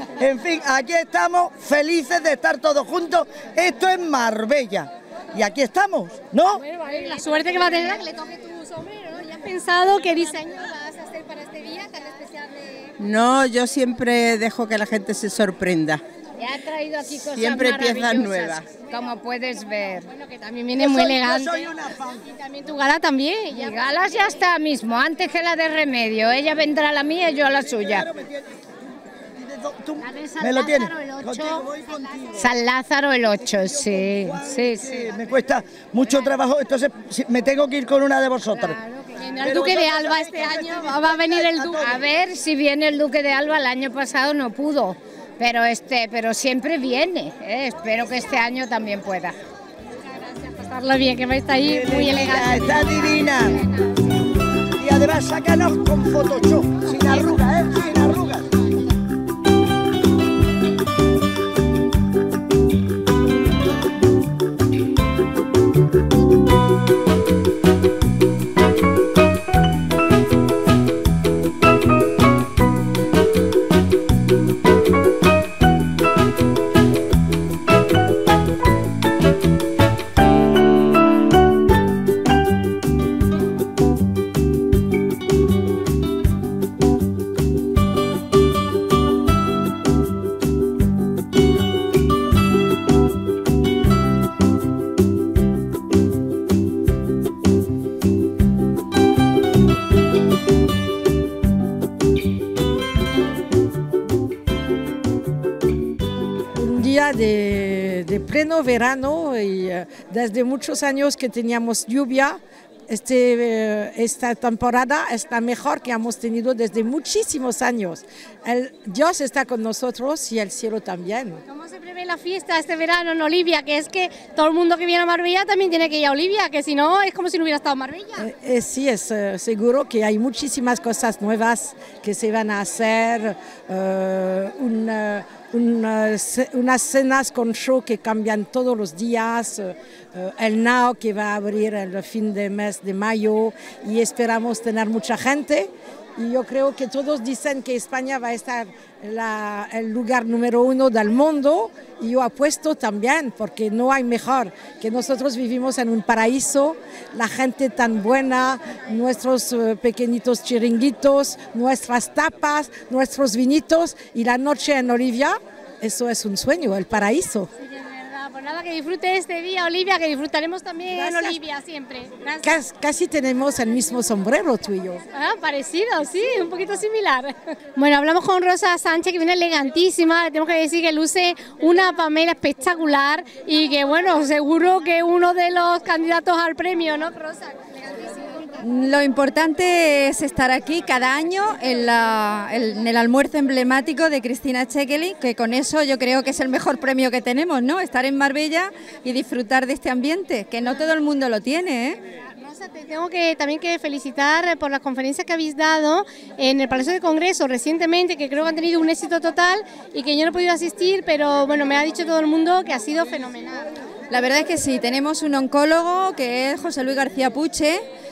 En fin, aquí estamos felices de estar todos juntos. Esto es Marbella. Y aquí estamos, ¿no? la suerte que va a tener que le toque tu sombrero, ¿no? ¿Ya has pensado qué diseño vas a hacer para este día tan especial de... No, yo siempre dejo que la gente se sorprenda. Ya ha traído aquí cosas Siempre piezas nuevas. Como puedes ver. Bueno, que también viene muy elegante. Y también tu gala también. Mi gala ya está mismo, antes que la de Remedio. Ella vendrá a la mía y yo a la suya. ¿Me lo tienes? San Lázaro el 8, sí, sí, sí. Me cuesta mucho trabajo, entonces me tengo que ir con una de vosotras. El Duque de Alba este año va a venir el Duque. A ver si viene el Duque de Alba, el año pasado no pudo pero este pero siempre viene ¿eh? espero que este año también pueda gracias pasarlo bien que vais ahí muy elegante está divina y además sácanos con Photoshop sin arrugas ¿eh? sin arrugas verano y eh, desde muchos años que teníamos lluvia, este, eh, esta temporada es la mejor que hemos tenido desde muchísimos años. El, Dios está con nosotros y el cielo también. ¿Cómo se prevé la fiesta este verano en Olivia? Que es que todo el mundo que viene a Marbella también tiene que ir a Olivia, que si no es como si no hubiera estado en Marbella. Eh, sí, es seguro que hay muchísimas cosas nuevas que se van a hacer. un unas, unas, cenas con show que cambian todos los días, eh, el NAO que va a abrir el fin de mes de mayo y esperamos tener mucha gente. Y yo creo que todos dicen que España va a estar la, el lugar número uno del mundo y yo apuesto también porque no hay mejor que nosotros vivimos en un paraíso, la gente tan buena, nuestros uh, pequeñitos chiringuitos, nuestras tapas, nuestros vinitos y la noche en Olivia, eso es un sueño, el paraíso. Pues nada, que disfrute este día, Olivia, que disfrutaremos también en Olivia siempre. Casi, casi tenemos el mismo sombrero tú y yo. Ah, parecido, sí, un poquito similar. Bueno, hablamos con Rosa Sánchez, que viene elegantísima. Le tenemos que decir que luce una Pamela espectacular y que, bueno, seguro que uno de los candidatos al premio, ¿no, Rosa? Lo importante es estar aquí cada año en, la- en el almuerzo emblemático de Cristina Chekeli, que con eso yo creo que es el mejor premio que tenemos, ¿no? Estar en Marbella y disfrutar de este ambiente, que no todo el mundo lo tiene, ¿eh? Rosa, te tengo que también que felicitar por las conferencias que habéis dado en el Palacio de Congreso recientemente, que creo que han tenido un éxito total y que yo no he podido asistir, pero bueno, me ha dicho todo el mundo que ha sido fenomenal. La verdad es que sí, tenemos un oncólogo que es José Luis García Puche,